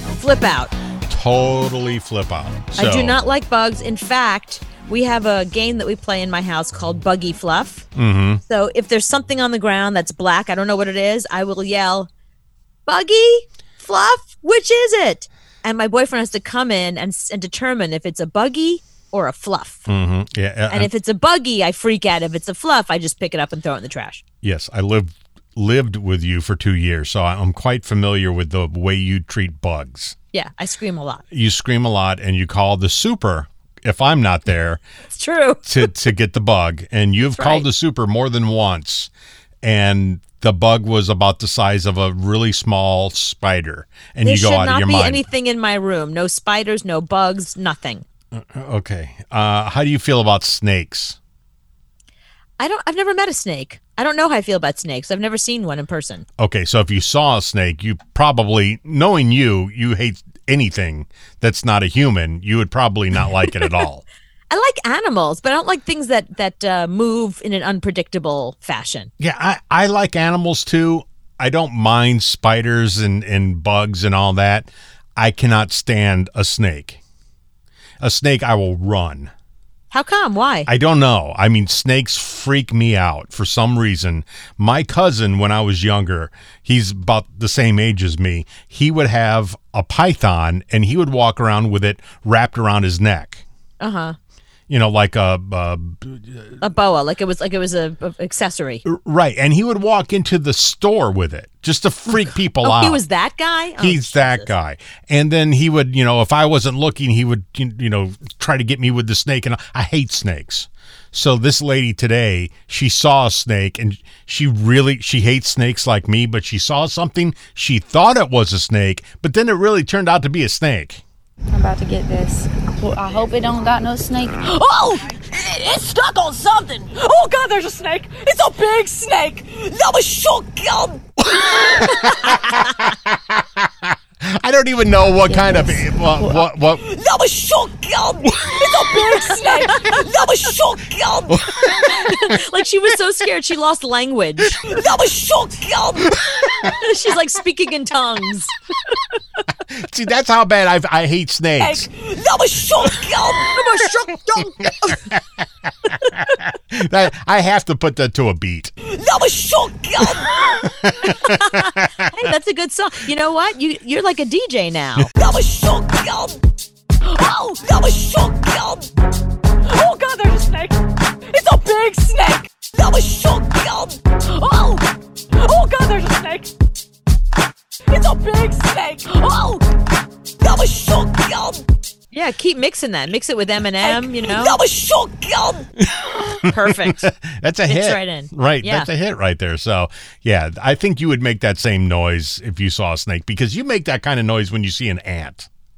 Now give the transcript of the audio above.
Flip out. Totally flip out. So, I do not like bugs. In fact, we have a game that we play in my house called Buggy Fluff. Mhm. So if there's something on the ground that's black, I don't know what it is, I will yell, Buggy Fluff, which is it? And my boyfriend has to come in and, s- and determine if it's a buggy or a fluff. mhm. Yeah. uh, And if it's a buggy, I freak out. If it's a fluff, I just pick it up and throw it in the trash. Yes, I lived lived with you for two years, so I'm quite familiar with the way you treat bugs. Yeah, I scream a lot. You scream a lot, and you call the super if I'm not there It's true. to to get the bug, and you've called right. the super more than once, and the bug was about the size of a really small spider, and There you should go out not of your be mind. anything in my room. No spiders, no bugs, nothing. okay, uh, how do you feel about snakes? I don't. I've never met a snake. I don't know how I feel about snakes. I've never seen one in person. Okay, so if you saw a snake, you probably, knowing you, you hate anything that's not a human. You would probably not like it at all. I like animals, but I don't like things that that uh, move in an unpredictable fashion. Yeah, I, I like animals too. I don't mind spiders and, and bugs and all that. I cannot stand a snake. A snake, I will run. How come? Why? I don't know. I mean, snakes freak me out for some reason. My cousin, when I was younger, he's about the same age as me, he would have a python and he would walk around with it wrapped around his neck. Uh huh. You know, like a, a A boa, like it was like it was a, a accessory. right. And he would walk into the store with it just to freak people Oh, out. he was that guy. Oh, He's that guy. And then he would, you know, if I wasn't looking, he would, you you know, try to get me with the snake. And I- I hate snakes. So this lady today, she saw a snake and she really, she hates snakes like me, but she saw something. She thought it was a snake, but then it really turned out to be a snake. I'm about to get this. Well, I hope it don't got no snake. Oh! It's stuck on something! Oh god, there's a snake! It's a big snake! That was so good! I don't even know what kind of, what, what, what, That was so good! It's a big snake! That was so good! like she was so scared she lost language. That was so good! She's like speaking in tongues. see, that's how bad I've, I hate snakes. That was so good! That, I have to put that to a beat. That was so good! Hey, that's a good song. You know what? You you're like a DJ now. That was so good! Oh! That was so good! Oh god, there's a snake! It's a big snake! That was so good! Oh! Oh god, there's a snake! It's a big snake! Oh! That was so good! Yeah, keep mixing that. Mix it with Eminem. You know, That was so good. perfect. That's a Fits hit. right in. Right. Yeah. That's a hit right there. So, yeah, I think you would make that same noise if you saw a snake because you make that kind of noise when you see an ant.